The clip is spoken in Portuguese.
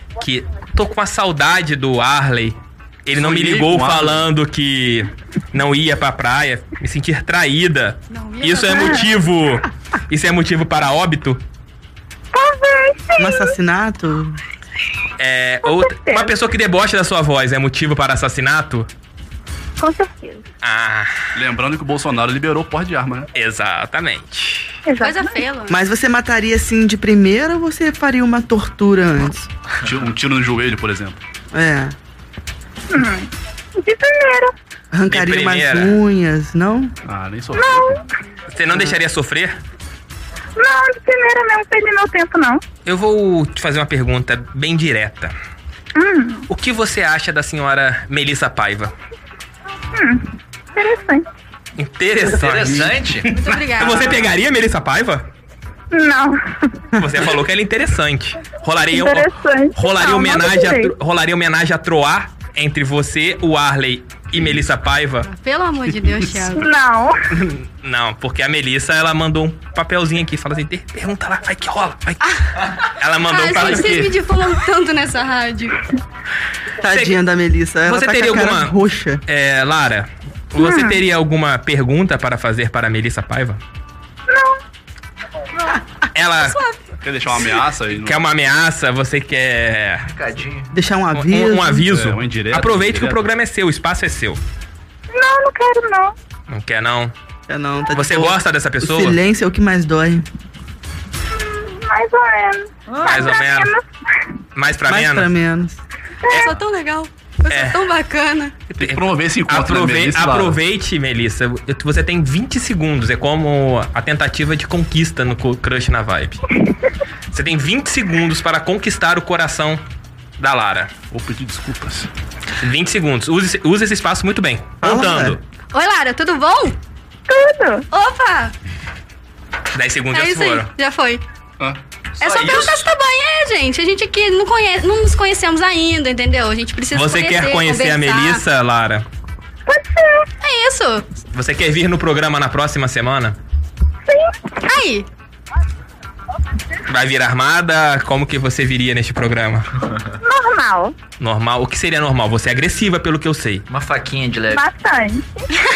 que tô com uma saudade do Arley. Ele não me Sonhei ligou com o Arley. falando que não ia pra praia, me sentir traída. Isso é motivo. Isso é motivo para óbito? Um assassinato? É, outra- uma pessoa que deboche da sua voz é motivo para assassinato? Com certeza. Ah. Lembrando que o Bolsonaro liberou porte de arma, né? Exatamente. Coisa feia, Luan. Mas você mataria assim de primeira ou você faria uma tortura antes? Um tiro- Um tiro no joelho, por exemplo. É. De primeira. Arrancaria De umas primeira. unhas, não? Ah, nem sou. Não, Você não deixaria sofrer? não, de primeira mesmo, perdi meu tempo, não. Eu vou te fazer uma pergunta bem direta. O que você acha da senhora Melissa Paiva? Hum, interessante. Interessante. Interessante? Muito obrigada. Você pegaria a Melissa Paiva? Não. Você falou que ela é interessante. Rolaria, Interessante. rolaria Não, homenagem nada a, direito. tro- rolaria homenagem a Troar entre você, o Arley e Melissa Paiva? Pelo amor de Deus, Thiago. Não. Não, porque a Melissa, ela mandou um papelzinho aqui, fala assim, "Ter- pergunta lá, vai que rola, vai. Ela mandou um Ah, gente, papel vocês me aqui. difamam tanto nessa rádio. Tadinha da Melissa. Ela Você tá teria com a cara alguma... roxa. É, Lara, você Hum. teria alguma pergunta para fazer para a Melissa Paiva? Ela... Quer deixar uma ameaça aí? Quer uma ameaça? Você quer... Deixar um aviso. Um, um aviso? É, um indireto, Aproveite que o indireto. programa é seu, o espaço é seu. Não, não quero, não. Não quer não? É não, tá de Você boa. gosta dessa pessoa? O silêncio é o que mais dói. Mais ou menos. Mais ou menos. Mais pra mais menos? pra menos. Eu sou tão legal. Eu É. sou tão bacana. Tem que promover esse encontro. né, Melissa? aproveite, Melissa. Eu- Você tem 20 segundos. É como a tentativa de conquista no cu- Crush na Vibe. Você tem 20 segundos para conquistar o coração da Lara. Vou pedir desculpas. 20 segundos. Use, esse- use esse espaço muito bem. Contando. Oi, Lara, tudo bom? Tudo. Opa! 10 segundos já é se isso foram. aí, já foi. é só só perguntar isso? se tá bem, é, gente. A gente aqui não, conhece, não nos conhecemos ainda, entendeu? A gente precisa Você conhecer, quer conhecer a conversar. Melissa, Lara? É isso. Você quer vir no programa na próxima semana? Aí. Vai vir armada? Como que você viria neste programa? Normal. Normal? O que seria normal? Você é agressiva, pelo que eu sei. Uma faquinha de leve. Bastante.